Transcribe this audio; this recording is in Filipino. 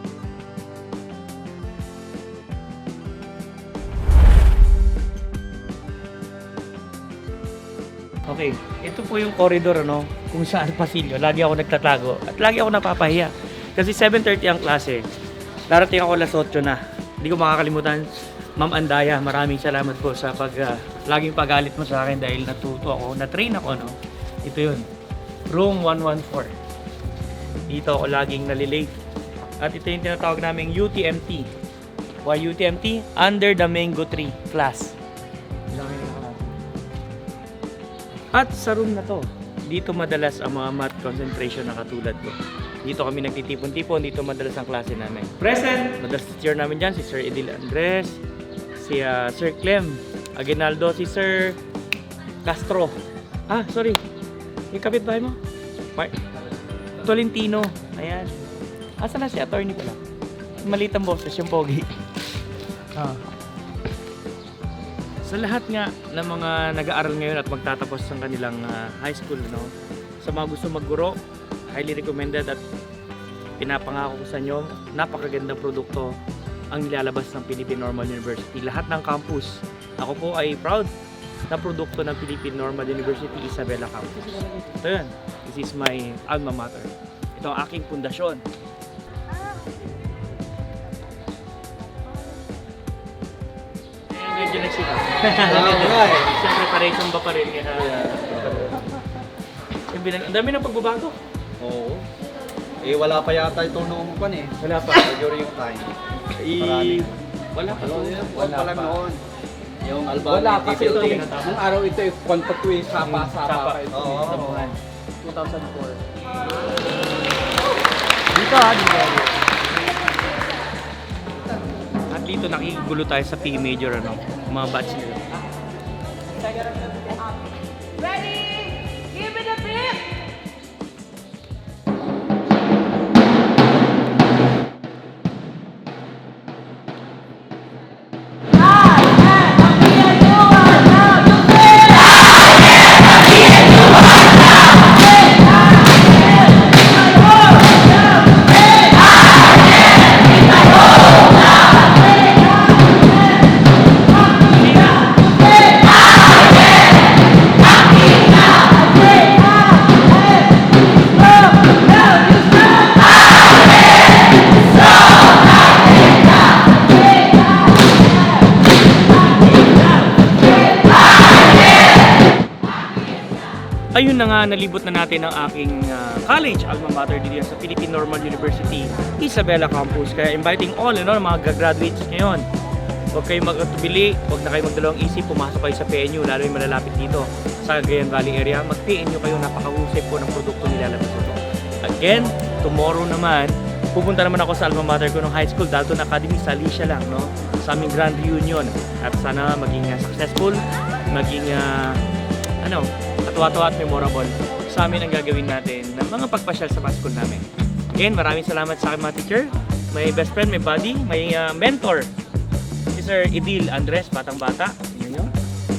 Okay, ito po yung corridor ano, kung saan pasilyo. Lagi ako nagtatago at lagi ako napapahiya. Kasi 7.30 ang klase. Darating ako alas 8 na. Hindi ko makakalimutan. Ma'am Andaya, maraming salamat po sa pag ah, laging pagalit mo sa akin dahil natuto ako, na-train ako no. Ito yun. Room 114. Dito ako laging nalilate. At ito yung tinatawag naming UTMT. Why UTMT? Under the Mango Tree class. At sa room na to, dito madalas ang mga math concentration na katulad ko. Dito kami nagtitipon-tipon, dito madalas ang klase namin. Present! Madalas teacher namin dyan, si Sir Edil Andres, si ah, Sir Clem Aguinaldo, si Sir Castro. Ah, sorry. Yung kapitbahay mo? Mar- Tolentino. Ayan. Asa na si attorney pala? Maliit ang boses, yung pogi. Ah. Sa lahat nga ng mga nag-aaral ngayon at magtatapos ng kanilang ah, high school, no? Sa mga gusto magguro, highly recommended at pinapangako ko sa inyo, napakagandang produkto ang nilalabas ng Philippine Normal University. Lahat ng campus. Ako po ay proud na produkto ng Philippine Normal University Isabela Campus. Ito yun. This is my alma mater. Ito ang aking pundasyon. Eh, medyo nagsika. Siyempre, preparation ba pa rin? Kaya, yung bilang, ang dami ng pagbabago. Oo. Eh, wala pa yata ito noong pan eh. Wala pa. During yung time. I, wala pa. Ano, to. wala pa noon. Yung album. Wala kasi ito. Nung araw ito, eh, kontak ko yung Sapa. sapa-sapa. pa ito. Oo. Sabuhan. 2004. Dito ha, dito. At dito nakikigulo tayo sa PE major ano, mga batch nila. Ready? Ayun na nga, nalibot na natin ang aking ah, college alma mater dito sa Philippine Normal University, Isabela Campus. Kaya inviting all, know, mga graduates ngayon. Huwag kayong magtubili, huwag na kayo magdalawang isip, pumasok kayo sa PNU, lalo yung malalapit dito sa Cagayan Valley area. Mag-PNU kayo, napakahusay po ng produkto nilalabas ito. Again, tomorrow naman, pupunta naman ako sa alma mater ko ng high school, Dalton Academy, sa Alicia lang, no? Sa aming grand reunion. At sana maging ah, successful, maging ah, ano, katuwa-tuwa at memorable sa amin ang gagawin natin ng mga pagpasyal sa mga namin. Again, maraming salamat sa aking mga teacher, my best friend, my buddy, my uh, mentor, si Sir Edil Andres, batang-bata. Tingnan nyo.